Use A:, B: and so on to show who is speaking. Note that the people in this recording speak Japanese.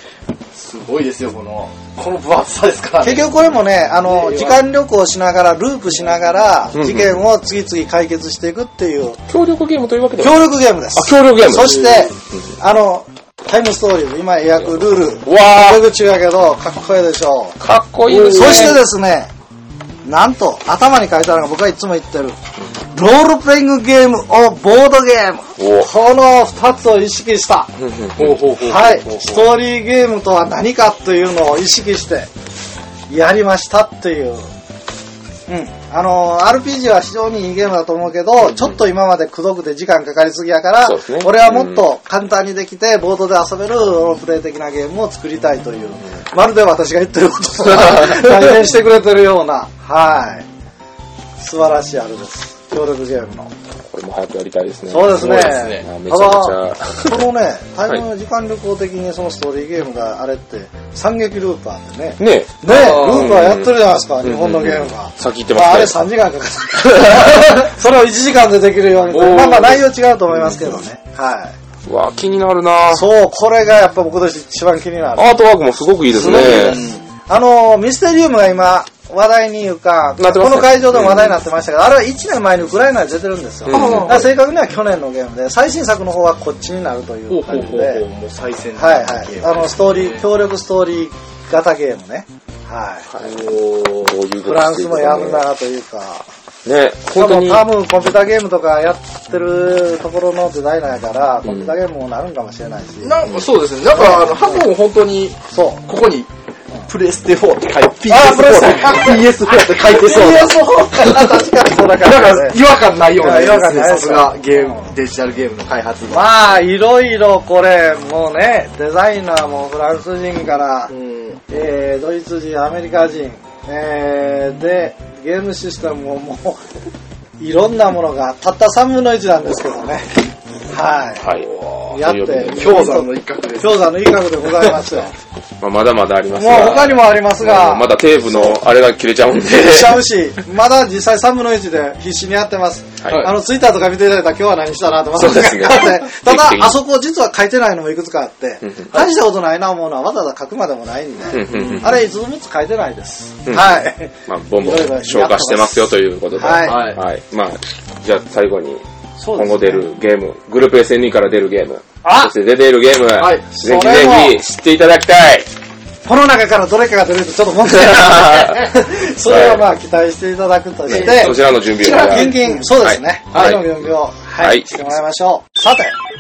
A: に
B: い。
A: すごいですよ、この、この分厚さですから
B: 結
A: ね。
B: 局これもね、あの、時間旅行しながら、ループしながら、事件を次々解決していくっていう、
C: 協力ゲームというわけでは
B: 協力ゲームです。
C: あ協力ゲーム
B: そして、あの、タイムストーリーズ、今英訳ルール、
C: うわ
B: 出口やけど、かっこいいでしょう。
C: ー、かっこいいです
B: そ
C: ね。
B: してですね、なんと、頭に書いてあるのが僕はいつも言ってる、ロールプレイングゲームをボードゲーム。
C: お
B: この二つを意識した。
C: ほうほうほう
B: はい、ストーリーゲームとは何かというのを意識してやりましたっていう。うん。あのー、RPG は非常にいいゲームだと思うけど、ちょっと今までくどくて時間かかりすぎやから
C: そうですね、
B: 俺はもっと簡単にできて、ボードで遊べるロールプレイ的なゲームを作りたいという、まるで私が言ってること を代弁してくれてるような、はい。素晴らしいあれです。協力ゲームの。
C: これも早くやりたいですね。
B: そうですね。
C: あめ
B: た
C: ちゃ
B: だ
C: めちゃ。
B: このね、タイム
C: は
B: の時間旅行的にそのストーリーゲームがあれって、三撃ルーパーってね。ね
C: ね
B: ルーパーやってるじゃないですか、日本のゲームが。
C: さっき言ってま
B: まあ、あれ
C: した
B: 3
C: ね。
B: 時間かか る。それを1時間でできるように。
C: おー
B: まあまあ内容違うと思いますけどね。は。
C: うわー、気になるない
B: そう、これがやっぱ僕として一番気になる。
C: アートワークもすごくいいですね。
B: あの、ミステリウムが今、話題にいうか、
C: なってますね
B: この会場でも話題になってましたけど、あれは1年前にウクライナで出てるんですよ。
C: うん
B: だから正確には去年のゲームで、最新作の方はこっちになるとい
A: ほう
B: う
A: ほう
B: 感
A: ほ
B: じ
A: うほう、
B: で、
A: もう最先
B: はい
A: 端
B: はい
A: ゲ。ーム
B: あの、ストーリー、協力ストーリー型ゲームね。はい。
C: おーこういうこと
B: フランスもやるなというか、
C: ね、
B: 多
C: 本当
B: 分
C: に。
B: 多分コンピューターゲームとかやってるところのデザイナーやから、コンピューターゲームもなるんかもしれないし、
A: なんかそうですね。なんか、あの、箱も本当に、
B: そう。
A: ここに、プレステ4って書いて、
B: あープレステ
A: PS4 って書いてそう。
B: PS4 かな、確かにそんな感じ
A: な
B: だね
A: んか、違和感ないような
B: 違和感ない
A: さすがゲーム、デジタルゲームの開発の。
B: まあ、いろいろこれ、もうね、デザイナーもフランス人から、
A: うん。
B: えー、ドイツ人、アメリカ人、えー、で、ゲームシステムももう、いろんなものが、たった3分の1なんですけどね。はい。
C: はい。
B: やって
C: というわけで
A: 氷山の一角です。
B: 氷山のいい角でござい ますよ。
C: ま
B: も
C: あ、まだまだありま
B: う
C: すが。
B: 他にもあります
C: あ
B: が
C: の、まだテープのあれが切れちゃうんで。
B: しちゃうし、まだ実際サムの位置で必死にやってます。
C: はい
B: あの、ツイッターとか見ていただいたら今日は何したなと思って
C: そう ですね
B: た
C: 定期的に
B: だ、あそこ実は書いてないのもいくつかあって
C: うんうん、
B: 大したことないな思うのはわざわざ書くまでもないんで
C: うんうんう、ん
B: あれいつもつ書いてないです。
C: うん
B: はい。
C: まあ、ボンボン消化してますよということで。
B: はい
A: はい
C: はい。まあ、じゃあ最後に、
B: そうで
C: 今
B: すね
C: 後出るゲーム、グループ SNE から出るゲーム、
B: あ
C: そして出ているゲーム、
A: はい
C: ぜひ
B: それも
C: ぜひ知っていただきたい。
B: この中からどれかが出るとちょっと問題があるのでそれはまあ期待していただくとして、
C: そちらの準備を。
B: 現金、そうですね。
C: は
B: はいい。の準備を、はい、
C: はい
B: してもらいましょう。さて、